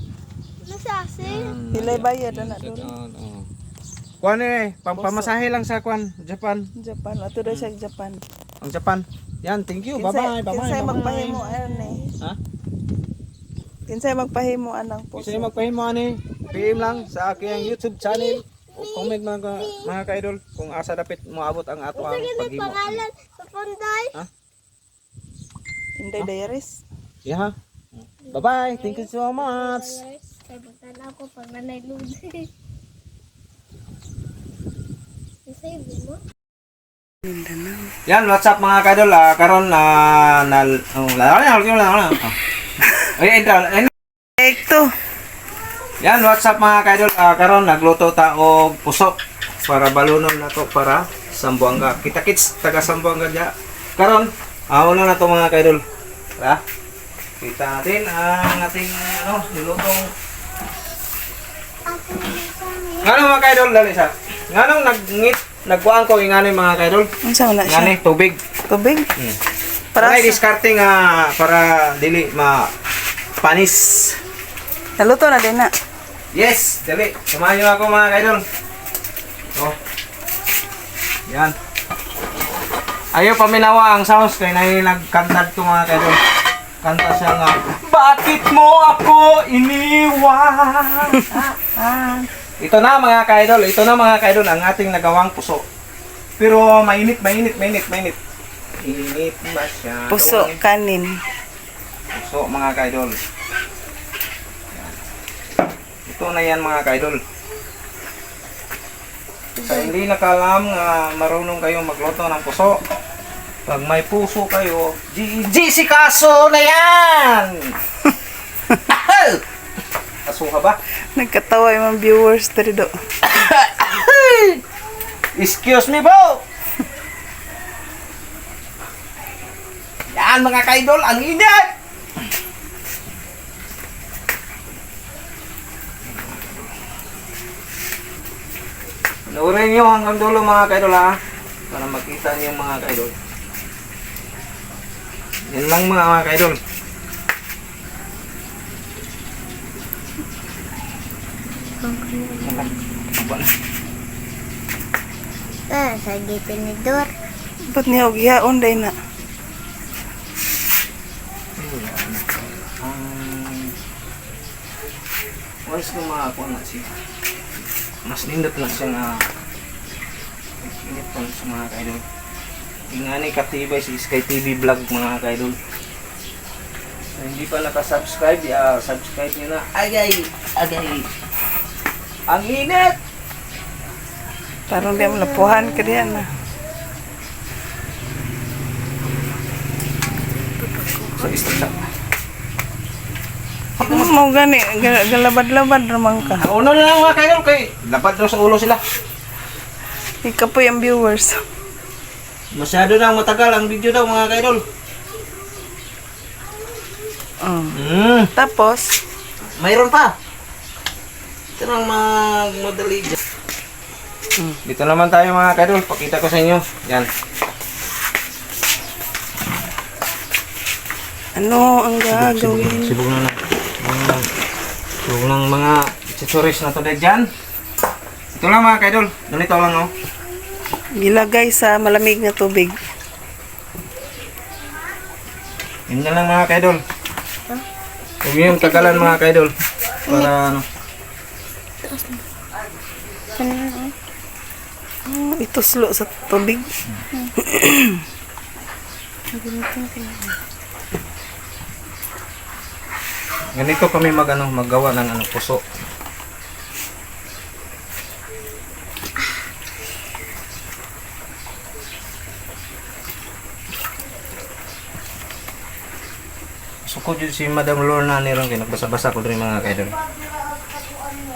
Nasasi. Hilay bayad na doon. Oh. Kuan eh, pampamasahe lang sa kuan, Japan. Japan, ato daw siya Japan. Ang Japan. Yan, thank you. Bye-bye. Bye-bye. Kinsay magpahimo ani? Ha? Kinsay magpahimo anang puso? Kasi magpahimo ani, PM lang sa aking YouTube channel. Comment mga ka, mga ka-idol kung asa dapat moabot ang ato ang paghimo. pangalan sa panday. Inday Diaries. Yeah. Bye-bye. Thank you so much. Kaya buksan ako pag nanay ludi. Isay mo? Mindanao. Yan, what's up mga kadol? Ah, karon na na oh, la la la la. Ay, ito. Ekto. Yan, what's up mga kadol? Ah, karon nagluto ta og puso para balunon nato para Sambuanga. Kita kits taga Sambuanga dia. Karon, amo na nato mga kadol. Ha? Kita natin ang ating ano, nilutong Ngano mga kaidol dali sa. Nganong nagngit nagkuan ko ingani mga kaidol. Unsa na siya? Ngani tubig. Tubig. Hmm. Para sa discarding ah, para dili ma panis. naluto na din na. Yes, dali. Samahan niyo ako mga kaidol. Oh. Yan. Ayaw paminawa ang sounds kay nay nagkantad to mga kaidol. Kanta siya nga, Bakit mo ako iniwan? ito na mga kaidol, ito na mga kaidol ang ating nagawang puso. Pero mainit, mainit, mainit, mainit. Init masyado. Puso kanin. So, mga kaidol. Ito na yan mga kaidol. Sa hindi nakalam nga marunong kayo magluto ng puso, pag may puso kayo, GG kaso na yan! Kasuha ba? Nagkatawa yung mga viewers diri do. Excuse me po! Yan mga kaidol, ang init! Nurin nyo hanggang dulo mga kaidol ha. Para makita niyo mga kaidol. Yan lang mga, mga kaidol. Ah, sa gitinidor. Ba't niya og hiyaon day na? Um, Once na makakuha na siya. Mas nindot na siya nga init pa sa mga kaidol. Ingani katibay si Sky TV Vlog mga kaidol. Sa hindi pa nakasubscribe, ya subscribe nyo na. Agay! Agay! Ang init! Parang di mo lapuhan ka diyan na. Sa istak Ako mo gani, ga- galabad-labad ramang ka. Uno na lang mga kaidol kay lapad daw sa ulo sila. Ikaw po yung viewers. Masyado na matagal ang video daw mga kaidol. Mm. Hmm. Tapos, Mayroon pa. Ito nang mag-model dyan. Dito naman tayo mga kadol. Pakita ko sa inyo. Yan. ano ang gagawin? Sibog na na. Mga, sibog ng mga chichoris na to dyan. Ito lang mga kadol. Ganito lang oh. Gilagay sa malamig na tubig. Yun na lang mga kadol. Huwag yung tagalan mga kadol. Para ano. Oh, ituslo sa tubig. Ganito kami mag ano, maggawa ng ano, puso. Sukod yun si Madam Lorna ni ron kay nagbasa-basa ko rin mga kaidol.